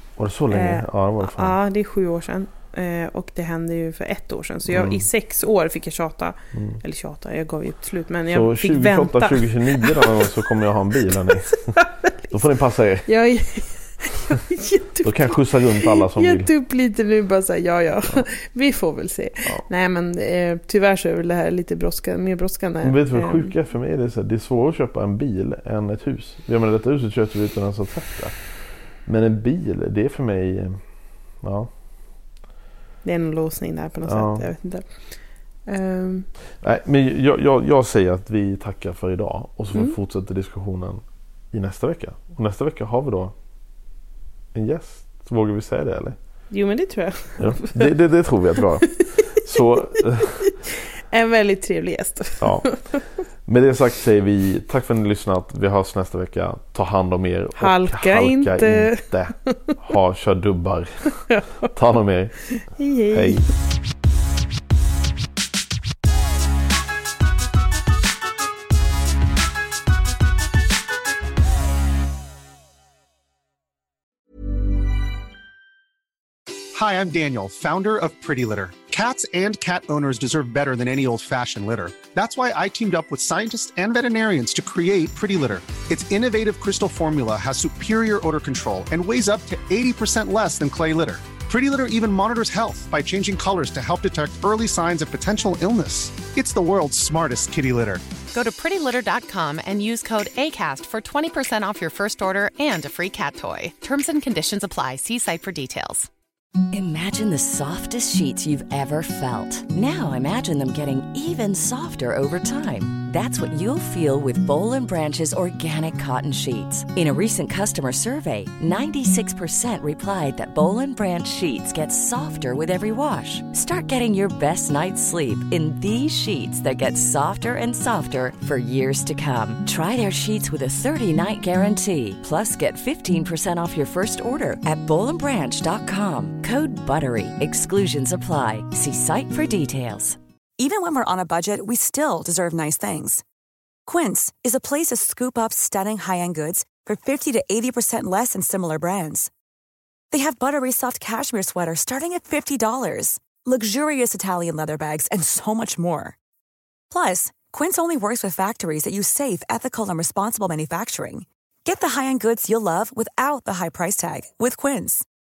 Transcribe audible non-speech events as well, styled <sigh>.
Var det så länge? Eh, ja det var det fan. Ja, det är sju år sedan. Eh, Och det hände ju för ett år sedan. Så jag, Mm. i sex år fick jag tjata. Mm. Eller tjata, jag gav ju upp slut. Men Så jag fick 2028, vänta. 2029 då någon gång så kommer jag ha en bil. <laughs> Då får ni passa er. Jag <laughs> är, Då kan jag skjutsa runt alla som vill. gett upp lite nu. Bara säga ja, ja. <laughs> Vi får väl se. Ja. Nej, men eh, tyvärr så är väl det här lite brådska, mer brådskande. Men vet du vad det Eh, sjuka är för mig? Det är, så här, det är svårare att köpa en bil än ett hus. Jag menar detta huset köpte vi utan ens att tvätta. Men en bil, det är för mig... Ja. Det är en låsning där på något Ja. sätt. Jag vet inte. Ehm, Nej, men jag, jag, jag säger att vi tackar för idag. Och så får Mm. vi fortsätta diskussionen i nästa vecka. Och nästa vecka har vi då en gäst. Vågar vi säga det eller? jo, men det tror jag. Ja, det, det, det tror vi att vi har. Så <laughs> En väldigt trevlig gäst. ja. Med det sagt säger vi tack för att ni lyssnat. Vi hörs nästa vecka. Ta hand om er. Och Halka inte. inte. Ha, kör dubbar. <laughs> Ta hand om er. Hej, hej. Hi, I'm Daniel, founder of Pretty Litter. Cats and cat owners deserve better than any old fashioned litter. That's why I teamed up with scientists and veterinarians to create Pretty Litter. Its innovative crystal formula has superior odor control and weighs up to 80% less than clay litter. Pretty Litter even monitors health by changing colors to help detect early signs of potential illness. It's the world's smartest kitty litter. Go to prettylitter.com and use code ACAST for 20% off your first order and a free cat toy. Terms and conditions apply. See site for details. Imagine the softest sheets you've ever felt. Now imagine them getting even softer over time. That's what you'll feel with Bowl and Branch's organic cotton sheets. In a recent customer survey, 96% replied that Bowl and Branch sheets get softer with every wash. Start getting your best night's sleep in these sheets that get softer and softer for years to come. Try their sheets with a 30-night guarantee. Plus, get 15% off your first order at bowlandbranch.com. Code BUTTERY. Exclusions apply. See site for details. Even when we're on a budget, we still deserve nice things. Quince is a place to scoop up stunning high-end goods for 50 to 80% less than similar brands. They have buttery soft cashmere sweaters starting at $50, luxurious Italian leather bags, and so much more. Plus, Quince only works with factories that use safe, ethical, and responsible manufacturing. Get the high-end goods you'll love without the high price tag with Quince.